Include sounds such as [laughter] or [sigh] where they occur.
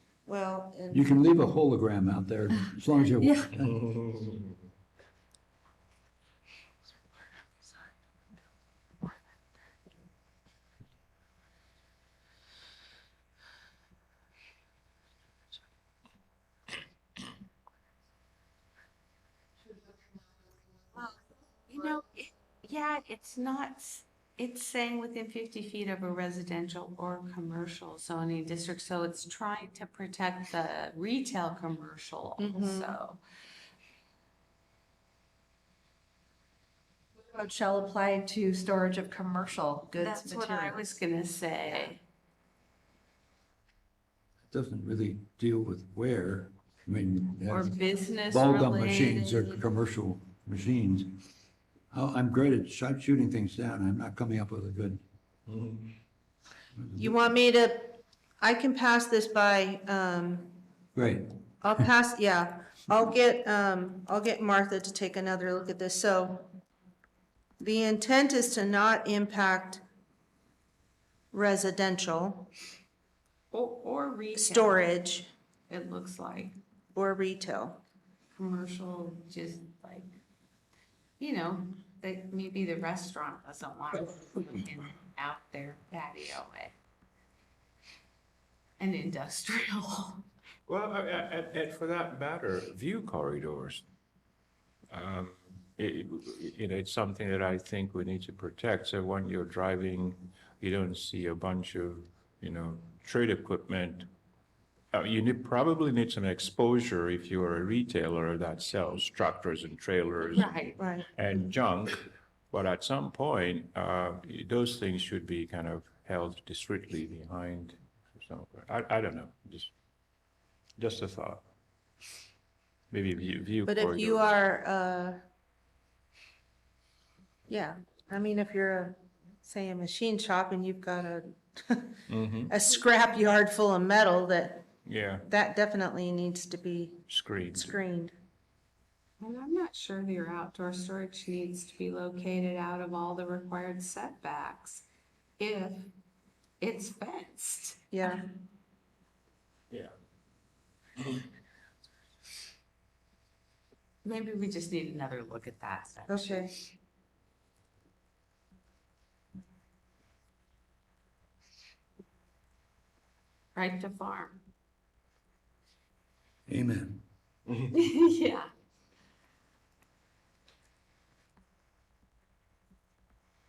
well, and You can leave a hologram out there as long as you. Yeah. You know, it, yeah, it's not, s- it's saying within fifty feet of a residential or commercial zoning district, so it's trying to protect the retail commercial also. Code shall apply to storage of commercial goods, That's what I materials. was gonna say. Doesn't really deal with where, I mean. Or that's- business ball gum machines or related. commercial machines. Oh, I'm great at shot shooting things down, I'm not coming up with a good, you want me to, I can pass this by, um, great. I'll pass, yeah, I'll get, um, I'll get Martha to take another look at this, so the intent is to not impact residential, Or, or retail. storage, It looks like or retail. commercial, just like, you know, that maybe the restaurant doesn't want in out their patio. eh? An industrial. Well, I- I- and, and for that matter, view corridors. Um, it, it- you know, it's something that I think we need to protect. So when you're driving, you don't see a bunch of, you know, trade equipment. Uh, you need, probably need some exposure if you are a retailer that sells tractors and trailers Right. Right. and junk. But at some point, uh, those things should be kind of held discreetly behind. some- I, I don't know, just, just a thought. Maybe view, view. But if you corridors. are, uh, yeah, I mean, if you're, a say, a machine shop and you've got a, Mhm. [laughs] a scrap yard full of metal, that, Yeah, that definitely needs to be screened. screened. And I'm not sure that your outdoor storage needs to be located out of all the required setbacks if it's fenced. Yeah, Yeah. Maybe we just need another look at that section. okay. Right to farm. Amen. Yeah.